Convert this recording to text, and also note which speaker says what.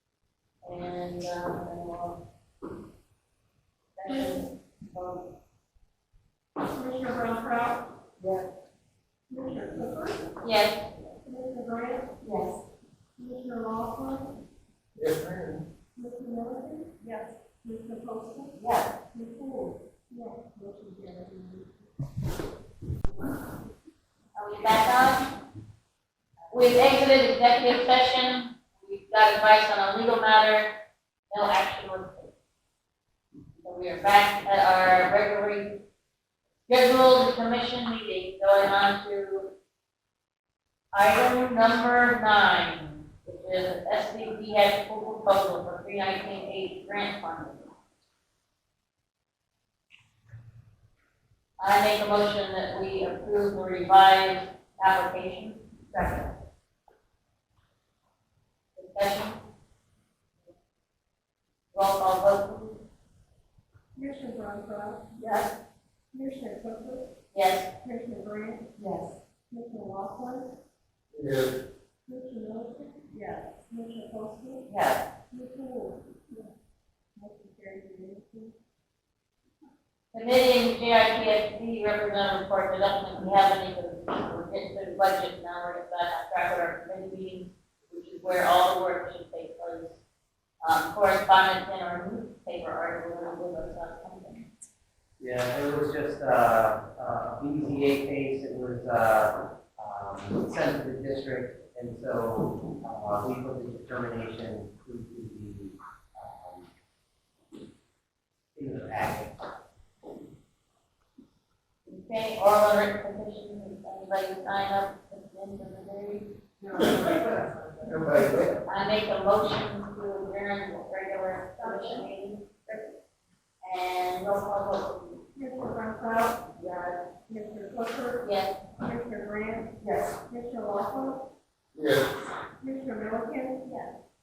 Speaker 1: And, um, and we'll. Second, um,
Speaker 2: Commissioner Brown Proud,
Speaker 1: yes,
Speaker 2: Commissioner Clifford,
Speaker 1: yes,
Speaker 2: Commissioner Grant,
Speaker 1: yes.
Speaker 2: Commissioner Lawson,
Speaker 3: Yes, ma'am.
Speaker 2: Commissioner Milovich? Yes. Commissioner Postle?
Speaker 1: Yes.
Speaker 2: Commissioner Wood? Yes. Motion carried.
Speaker 1: Are we back on? We've exited executive session. We've got advice on a legal matter. No action was taken. So we are back at our regularly scheduled commission meeting going on to item number nine, which is SVB's full proposal for three nineteen eight grant funding. I make a motion that we approve the revised application. Second. Discussion. Roll call vote.
Speaker 2: Commissioner Brown Proud,
Speaker 1: Yes.
Speaker 2: Commissioner Clifford,
Speaker 1: Yes.
Speaker 2: Commissioner Grant,
Speaker 1: Yes.
Speaker 2: Commissioner Lawson,
Speaker 3: Yes,
Speaker 2: Commissioner Milovich? Yes. Commissioner Postle,
Speaker 1: Yes.
Speaker 2: Commissioner Wood? Yes. Motion carried unanimously.
Speaker 1: Committee and JITSD representative report, I don't think we have any, because we're getting to the budget now, we're gonna track our committee meetings, which is where all the work should take place. Um, correspondence in our newspaper article, we're gonna do those on Sunday.
Speaker 4: Yeah, it was just uh, a BZA case, it was uh, um, sent to the district, and so uh, we put the determination to the, um, in the packet.
Speaker 1: Okay, oral and written petitions, if anybody sign up at the end of the day.
Speaker 3: everybody good?
Speaker 1: I make a motion to adjourn the regular commission meeting. And roll call
Speaker 2: Commissioner Brown Proud,
Speaker 1: vote, yes,
Speaker 2: Commissioner Clifford,
Speaker 1: yes,
Speaker 2: Commissioner Grant? Yes. Commissioner Lawson?
Speaker 3: Yes,
Speaker 2: Commissioner Milliken?
Speaker 1: Yes.